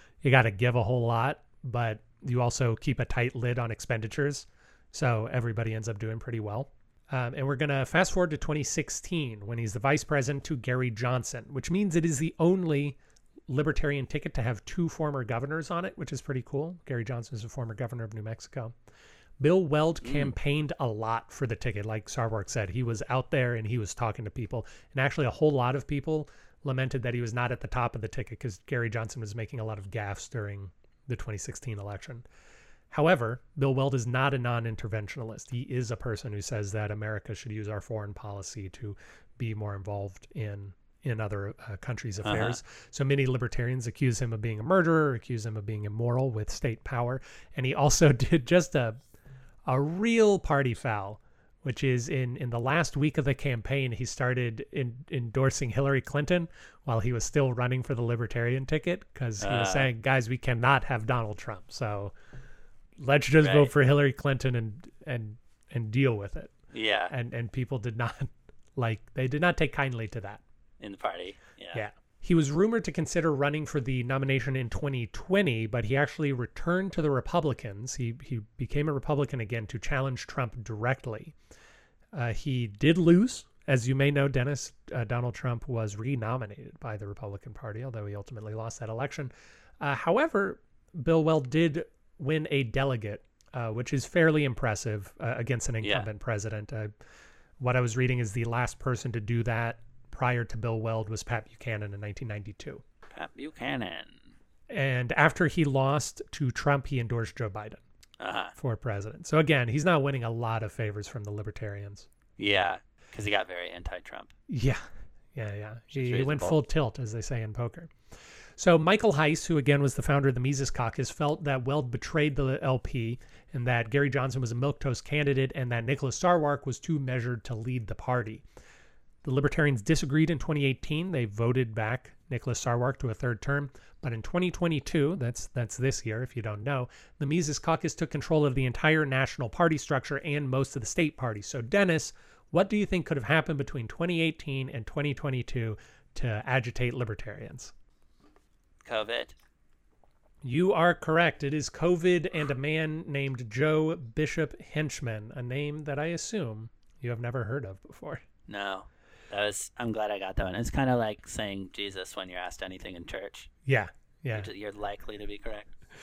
you gotta give a whole lot, but you also keep a tight lid on expenditures, so everybody ends up doing pretty well. Um, and we're going to fast forward to 2016 when he's the vice president to Gary Johnson, which means it is the only libertarian ticket to have two former governors on it, which is pretty cool. Gary Johnson is a former governor of New Mexico. Bill Weld campaigned a lot for the ticket, like Sarwark said. He was out there and he was talking to people. And actually, a whole lot of people lamented that he was not at the top of the ticket because Gary Johnson was making a lot of gaffes during the 2016 election. However, Bill Weld is not a non interventionalist. He is a person who says that America should use our foreign policy to be more involved in in other uh, countries' affairs. So many libertarians accuse him of being a murderer, accuse him of being immoral with state power, and he also did just a a real party foul, which is in in the last week of the campaign, he started in, endorsing Hillary Clinton while he was still running for the Libertarian ticket because he was Uh. saying, "Guys, we cannot have Donald Trump, so let's just Right. vote for Hillary Clinton and and and deal with it." Yeah, And and people did not like they did not take kindly to that. in the party. Yeah. Yeah. He was rumored to consider running for the nomination in 2020, but he actually returned to the Republicans. He he became a Republican again to challenge Trump directly. Uh, he did lose, as you may know, Dennis. Uh, Donald Trump was renominated by the Republican Party, although he ultimately lost that election. Uh, however, Bill Weld did win a delegate, uh, which is fairly impressive uh, against an Yeah. incumbent president. Uh, what I was reading is the last person to do that prior to Bill Weld was Pat Buchanan in 1992. Pat Buchanan. And after he lost to Trump, he endorsed Joe Biden Uh huh. for president. So again, he's not winning a lot of favors from the libertarians. Yeah, because he got very anti-Trump. Yeah, yeah, yeah. He, he went full tilt, as they say in poker. So Michael Heise, who again was the founder of the Mises Caucus, felt that Weld betrayed the LP and that Gary Johnson was a milquetoast candidate and that Nicholas Sarwark was too measured to lead the party. The Libertarians disagreed in 2018. They voted back Nicholas Sarwark to a third term. But in 2022, that's that's this year, if you don't know, the Mises Caucus took control of the entire national party structure and most of the state parties. So, Dennis, what do you think could have happened between 2018 and 2022 to agitate libertarians? COVID. You are correct. It is COVID and a man named Joe Bishop Henchman, a name that I assume you have never heard of before. No, that was. I'm glad I got that one. It's kind of like saying Jesus when you're asked anything in church. Yeah, yeah. You're, you're likely to be correct.